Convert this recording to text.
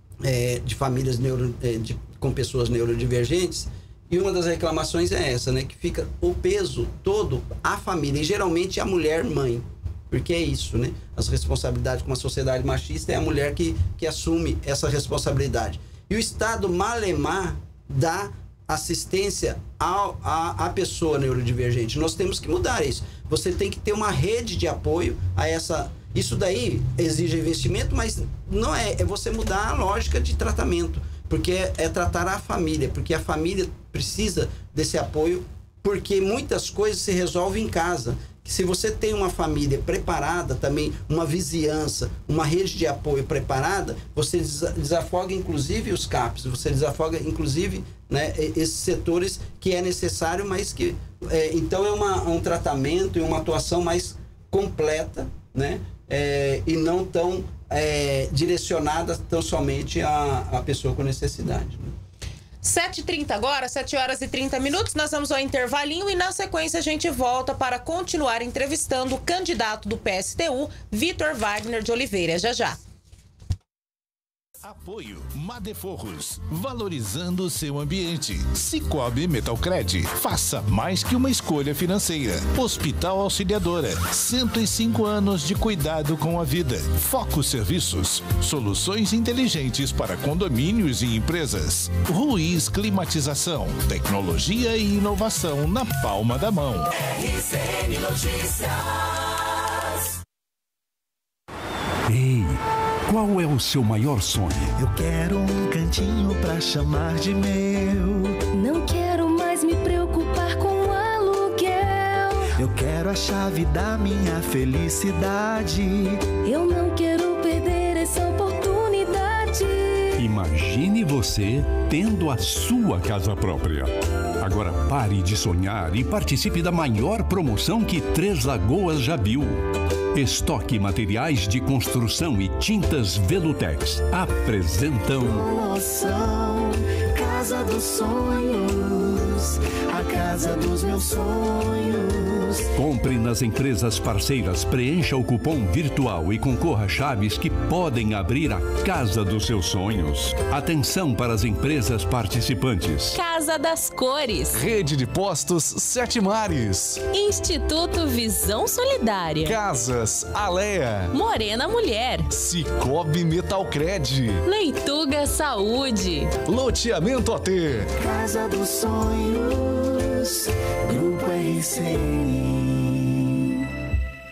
é, de famílias neuro, é, de com pessoas neurodivergentes. E uma das reclamações é essa, né? Que fica o peso todo à família, e geralmente a mulher mãe. Porque é isso, né? As responsabilidades com uma sociedade machista é a mulher que, que assume essa responsabilidade. E o Estado malemar dá assistência ao, a, a pessoa neurodivergente. Nós temos que mudar isso. Você tem que ter uma rede de apoio a essa. Isso daí exige investimento, mas não é. É você mudar a lógica de tratamento porque é, é tratar a família, porque a família precisa desse apoio, porque muitas coisas se resolvem em casa. Se você tem uma família preparada, também uma vizinhança, uma rede de apoio preparada, você desafoga inclusive os CAPs, você desafoga inclusive né, esses setores que é necessário, mas que. É, então é uma, um tratamento e uma atuação mais completa, né? É, e não tão é, direcionada tão somente à, à pessoa com necessidade. Né? 7h30 agora, 7 horas e 30 minutos, nós vamos ao intervalinho e na sequência a gente volta para continuar entrevistando o candidato do PSTU, Vitor Wagner de Oliveira. Já já. Apoio Madeforros, valorizando seu ambiente. Cicobi Metalcred, faça mais que uma escolha financeira. Hospital Auxiliadora, 105 anos de cuidado com a vida. Foco Serviços, soluções inteligentes para condomínios e empresas. Ruiz Climatização, tecnologia e inovação na palma da mão. RCN Notícias. Ei, qual é o seu maior sonho? Eu quero um cantinho pra chamar de meu. Não quero mais me preocupar com aluguel. Eu quero a chave da minha felicidade. Eu não quero perder essa oportunidade. Imagine você tendo a sua casa própria. Agora pare de sonhar e participe da maior promoção que Três Lagoas já viu. Estoque Materiais de Construção e Tintas Velutex apresentam Promoção Casa dos Sonhos. A casa dos meus sonhos. Compre nas empresas parceiras, preencha o cupom virtual e concorra a chaves que podem abrir a casa dos seus sonhos. Atenção para as empresas participantes. Casa das Cores. Rede de Postos Sete Mares. Instituto Visão Solidária. Casas Alea. Morena Mulher. Cicobi Metalcred. Leituga Saúde. Loteamento AT. Casa dos Sonhos. Grupo RCN.